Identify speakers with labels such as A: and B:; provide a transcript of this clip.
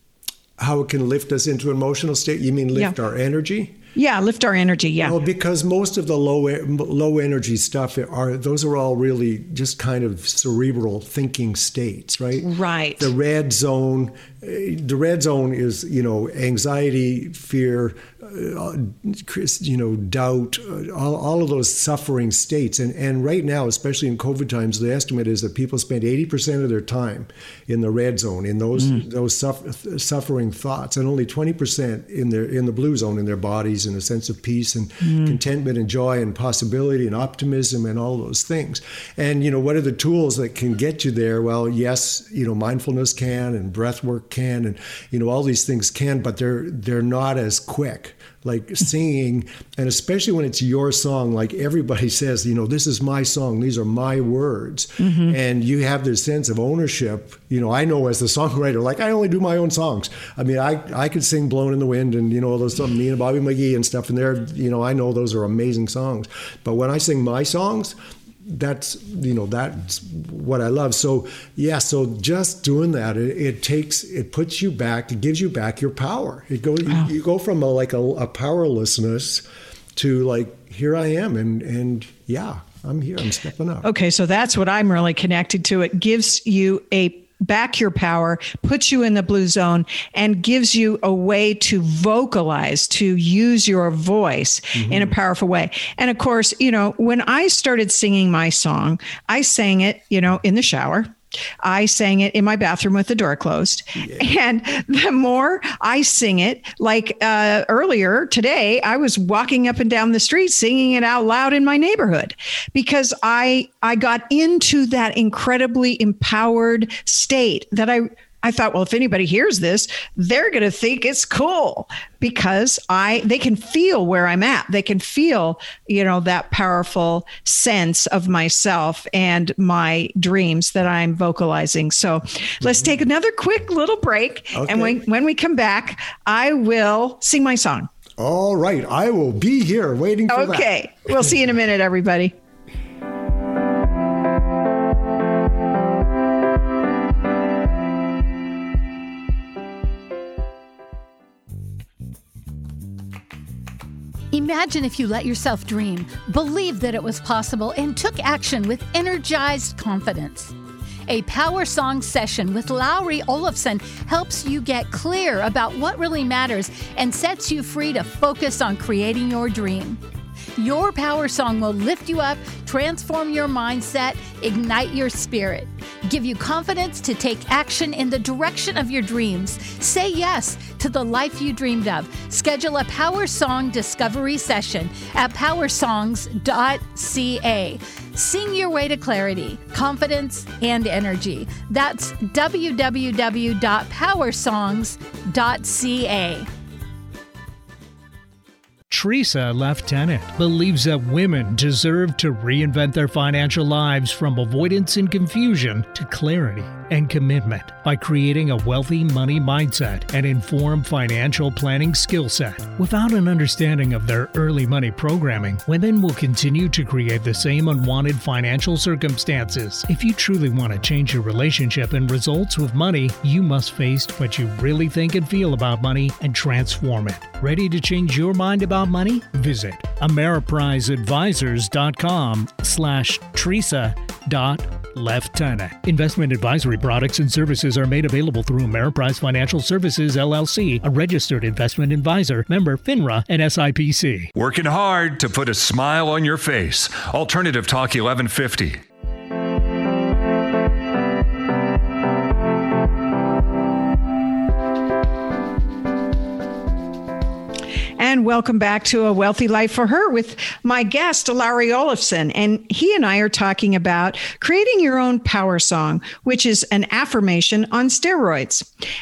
A: How it can lift us into an emotional state? You mean lift yeah. our energy?
B: Yeah, lift our energy. Yeah.
A: Well, because most of the low low energy stuff are those are all really just kind of cerebral thinking states, right?
B: Right.
A: The red zone, eh, the red zone is you know anxiety, fear, you know, doubt, uh, all, all of those suffering states. And, and right now, especially in COVID times, the estimate is that people spend 80% of their time in the red zone, in those, mm. those suffer, suffering thoughts, and only 20% in, their, in the blue zone, in their bodies, in a sense of peace and mm. contentment and joy and possibility and optimism and all those things. And, you know, what are the tools that can get you there? Well, yes, you know, mindfulness can and breath work can and, you know, all these things can, but they're, they're not as quick like singing and especially when it's your song like everybody says you know this is my song. These are my words. Mm-hmm. and you have this sense of ownership you know i know as the songwriter like i only do my own songs. I mean i i could sing blown in the wind and you know all those stuff me and bobby mcgee and stuff and there. You know i know those are amazing songs. But when i sing my songs that's you know that's what I love. So yeah, so just doing that, it, it takes it puts you back, it gives you back your power. It goes wow. you, you, go from a, like a, a powerlessness to like here I am, and and yeah, I'm here. I'm stepping up.
B: Okay, so that's what I'm really connected to. It gives you a back your power, puts you in the blue zone, and gives you a way to vocalize, to use your voice mm-hmm. in a powerful way. And of course, you know, when I started singing my song, I sang it, you know, in the shower I sang it in my bathroom with the door closed. Yeah. And the more I sing it, like uh, earlier today, I was walking up and down the street singing it out loud in my neighborhood because I I got into that incredibly empowered state that I I thought, well, if anybody hears this, they're going to think it's cool because I they can feel where I'm at. They can feel, you know, that powerful sense of myself and my dreams that I'm vocalizing. So, let's take mm-hmm. another quick little break okay. and when when we come back, I will sing my song.
A: All right, I will be here waiting for
B: okay. that. Okay. we'll see you in a minute everybody.
C: Imagine if you let yourself dream, believed that it was possible, and took action with energized confidence. A power song session with Lowry Olafson helps you get clear about what really matters and sets you free to focus on creating your dream. Your power song will lift you up, transform your mindset, ignite your spirit, give you confidence to take action in the direction of your dreams. Say yes to the life you dreamed of. Schedule a Power Song discovery session at powersongs.ca. Sing your way to clarity, confidence, and energy. That's www.powersongs.ca.
D: Tresa Leftenant believes that women deserve to reinvent their financial lives from avoidance and confusion to clarity and commitment by creating a wealthy money mindset and informed financial planning skill set. Without an understanding of their early money programming, women will continue to create the same unwanted financial circumstances. If you truly want to change your relationship and results with money, you must face what you really think and feel about money and transform it. Ready to change your mind about money? Visit ameripriseadvisors.com slash tresa dot leftenant. Investment advisory products and services are made available through Ameriprise Financial Services LLC, a registered investment advisor, member FINRA and SIPC.
E: Working hard to put a smile on your face. Alternative Talk 1150.
B: And welcome back to A Wealthy Life for Her with my guest, Lowry Olafson. And he and I are talking about creating your own power song, which is an affirmation on steroids.